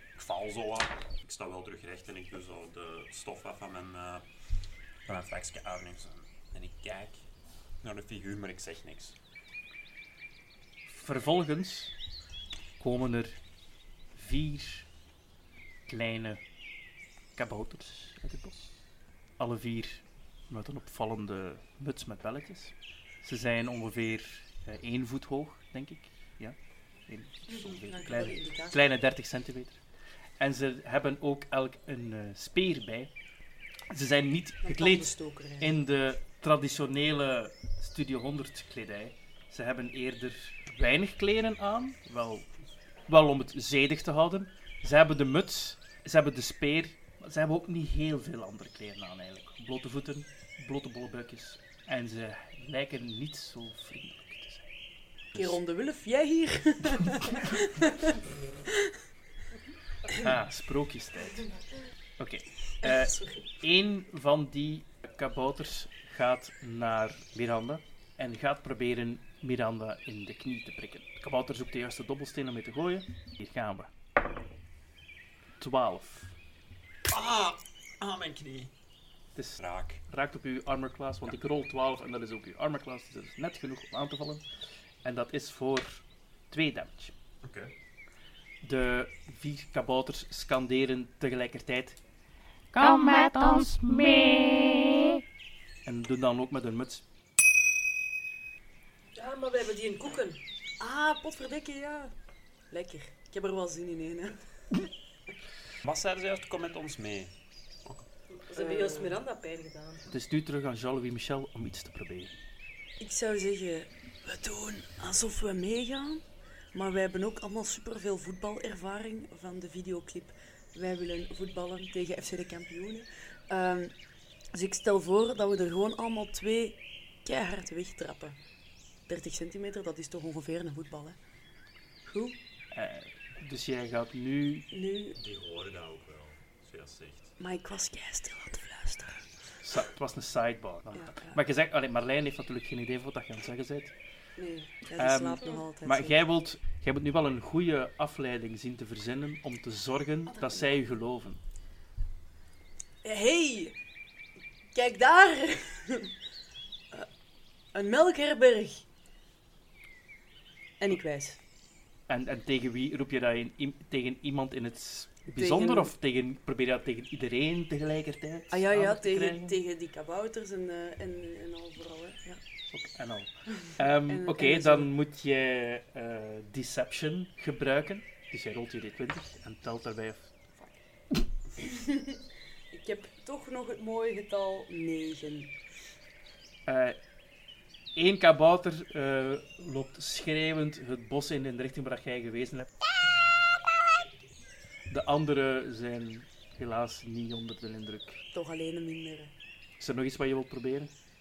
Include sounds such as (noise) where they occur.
Ik val zo aan. Ik sta wel terug recht en ik doe zo de stof af van mijn, eh, van mijn flexje aan. En, zo. en ik kijk naar de figuur, maar ik zeg niks. Vervolgens komen er vier kleine kabouters uit het bos. Alle vier met een opvallende muts met belletjes. Ze zijn ongeveer eh, één voet hoog, denk ik. Ja, Eén- het is ongeveer een kleine, kleine 30 centimeter. En ze hebben ook elk een eh, speer bij. Ze zijn niet gekleed in de traditionele Studio 100 kledij. Ze hebben eerder weinig kleren aan, wel, wel om het zedig te houden. Ze hebben de muts, ze hebben de speer, maar ze hebben ook niet heel veel andere kleren aan eigenlijk. Blote voeten, blote bollebuikjes. En ze lijken niet zo vriendelijk te zijn. Keron de Wulf, jij hier? Ah, sprookjestijd. Oké. Eh, Eén van die kabouters gaat naar Miranda en gaat proberen Miranda in de knie te prikken. De kabouter zoekt de juiste dobbelsteen om mee te gooien. Hier gaan we. 12. Ah, ah mijn knie. Het is, Raak. raakt op uw armor class, want ik rol 12 en dat is ook uw armor class, dus dat is net genoeg om aan te vallen. En dat is voor 2 damage. Oké. De vier kabouters scanderen tegelijkertijd. Kom met ons mee. En doen dan ook met hun muts. Ja, maar we hebben die in koeken. Ah, potverdikke, ja. Lekker. Ik heb er wel zin in, hè. Wat zeiden ze juist? Kom met ons mee. Ze Eh. hebben juist Miranda pijn gedaan. Het is nu terug aan Jean-Louis Michel om iets te proberen. Ik zou zeggen, we doen alsof we meegaan. Maar wij hebben ook allemaal superveel voetbalervaring van de videoclip. Wij willen voetballen tegen FC de kampioenen. Ehm, dus ik stel voor dat we er gewoon allemaal twee keihard wegtrappen. 30 centimeter, dat is toch ongeveer een voetbal, hè? Goed, Eh, dus jij gaat nu. nu... Die horen dat ook wel. Zoals zegt. Maar ik was keihard stil aan het fluisteren. luisteren. Sa- het was een sidebar. Ja, ja. Maar je zegt, allee, Marlijn heeft natuurlijk geen idee van wat dat je aan het zeggen bent. Nee, ja, die Ehm, slaapt nog altijd. Maar zo. jij wilt, jij moet nu wel een goede afleiding zien te verzinnen om te zorgen dat zij je geloven. Hey, kijk daar! (laughs) Eh, Een melkherberg. En ik wijs. En, en tegen wie roep je dat? In, i- tegen iemand in het bijzonder? Tegen- Of tegen, probeer je dat tegen iedereen tegelijkertijd? Ah ja, ja aandacht te tegen, krijgen? tegen die kabouters en, eh, en, en al vooral. Hè. Ja. Ook- En al. Ehm, (laughs) En- Oké, en zo. dan moet je eh, Deception gebruiken. Dus jij rolt je D20 en telt daarbij. Ik heb toch nog het mooie getal 9. Eh, Eén kabouter eh, loopt schreeuwend het bos in in de richting waar jij gewezen hebt. De anderen zijn helaas niet onder de indruk. Toch alleen een mindere. Is er nog iets wat je wilt proberen?